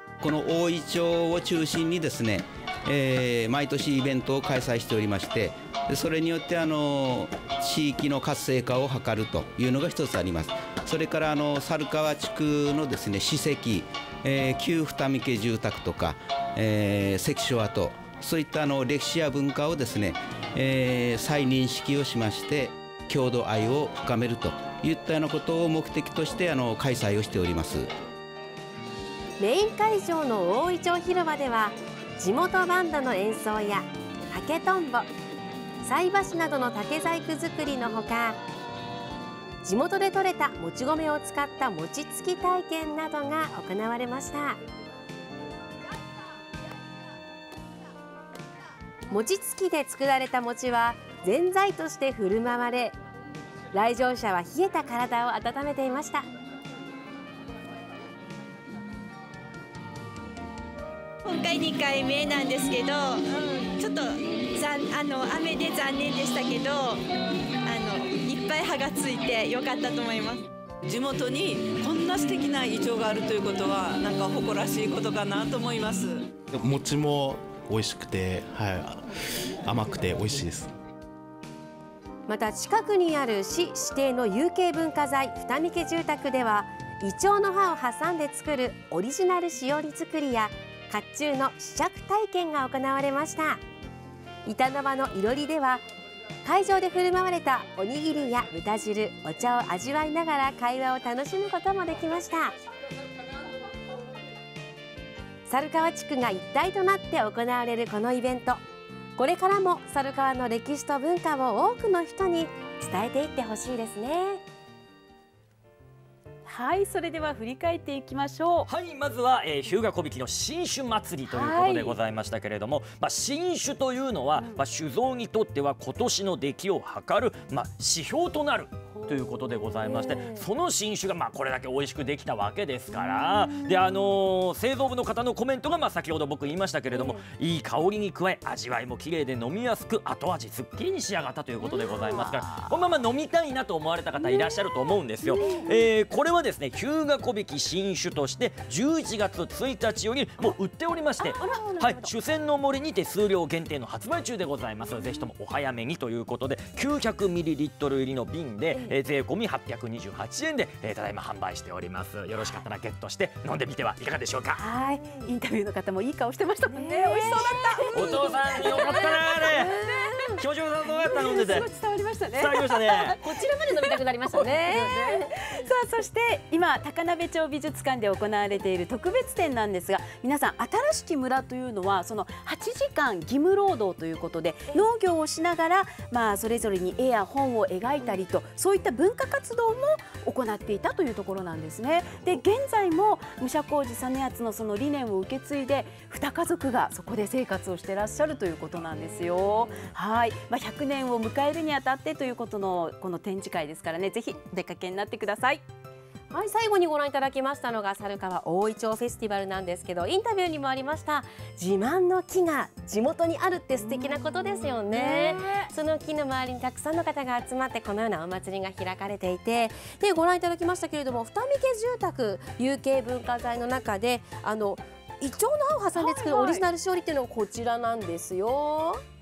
この大イチョウを中心にですね、えー、毎年イベントを開催しておりましてそれによってあの地域の活性化を図るというのが一つあります。それからあの猿川地区のですね史跡、えー、旧二見家住宅とか、えー、関所跡そういったあの歴史や文化をですねえー、再認識をしまして郷土愛を深めるといったようなことを目的としてあの開催をしておりますメイン会場の大井町広場では地元バンドの演奏や竹とんぼ菜箸などの竹細工作りのほか地元で採れたもち米を使った餅つき体験などが行われました。餅つきで作られた餅はぜんざいとして振る舞われ来場者は冷えた体を温めていました。今回2回目なんですけど、うん、ちょっと残あの雨で残念でしたけどあのいっぱい葉がついてよかったと思います。地元にこんな素敵なイチョウがあるということはなんか誇らしいことかなと思います。餅も美味しくて、はい、甘くて美味しいです。また近くにある市指定の有形文化財二見家住宅ではイチョウの葉を挟んで作るオリジナルしおり作りや甲冑の試着体験が行われました。板の間のいろりでは会場で振る舞われたおにぎりや豚汁お茶を味わいながら会話を楽しむこともできました。猿川地区が一体となって行われるこのイベント。これからも猿川の歴史と文化を多くの人に伝えていってほしいですね。はいそれでは振り返っていきましょう。はいまずは、えー、日向小引の新酒祭りということでございましたけれども、はい、まあ、新酒というのは、まあ、酒造にとっては今年の出来を測る、まあ、指標となるということでございましてその新酒がまあこれだけ美味しくできたわけですからであのー、製造部の方のコメントがまあ先ほど僕言いましたけれどもいい香りに加え味わいも綺麗で飲みやすく後味すっきりに仕上がったということでございますからこのまま飲みたいなと思われた方いらっしゃると思うんですよ。えー、これはですね日向小引新酒として11月1日よりもう売っておりましてはい主戦の森にて数量限定の発売中でございますぜひともお早めにということで 900ml 入りの瓶で、えー、税込み828円で、えー、ただいま販売しております。よろしかったらゲットして飲んでみてはいかがでしょうか？はい。インタビューの方もいい顔してましたもんね。美味しそうだった。お父さんによかったなあれ気持ちよさそうやった飲んでて？伝わりましたね。伝わりましたね。こちらまで飲みたくなりましたね。さあそして今高鍋町美術館で行われている特別展なんですが皆さん新しき村というのはその8時間義務労働ということで農業をしながらまあそれぞれに絵や本を描いたりとそういった文化活動も行っていたというところなんですね。で現在も武者小路実篤のその理念を受け継いで2家族がそこで生活をしていらっしゃるということなんですよ。はい、まあ、100年を迎えるにあたってということのこの展示会ですからね。ぜひ出かけになってください。はい、最後にご覧いただきましたのが猿川大井町フェスティバルなんですけどインタビューにもありました自慢の木が地元にあるって素敵なことですよね、その木の周りにたくさんの方が集まってこのようなお祭りが開かれていてでご覧いただきましたけれども二見家住宅有形文化財の中であのイチョウの葉を挟んで作るオリジナル勝利っていうのがこちらなんですよ。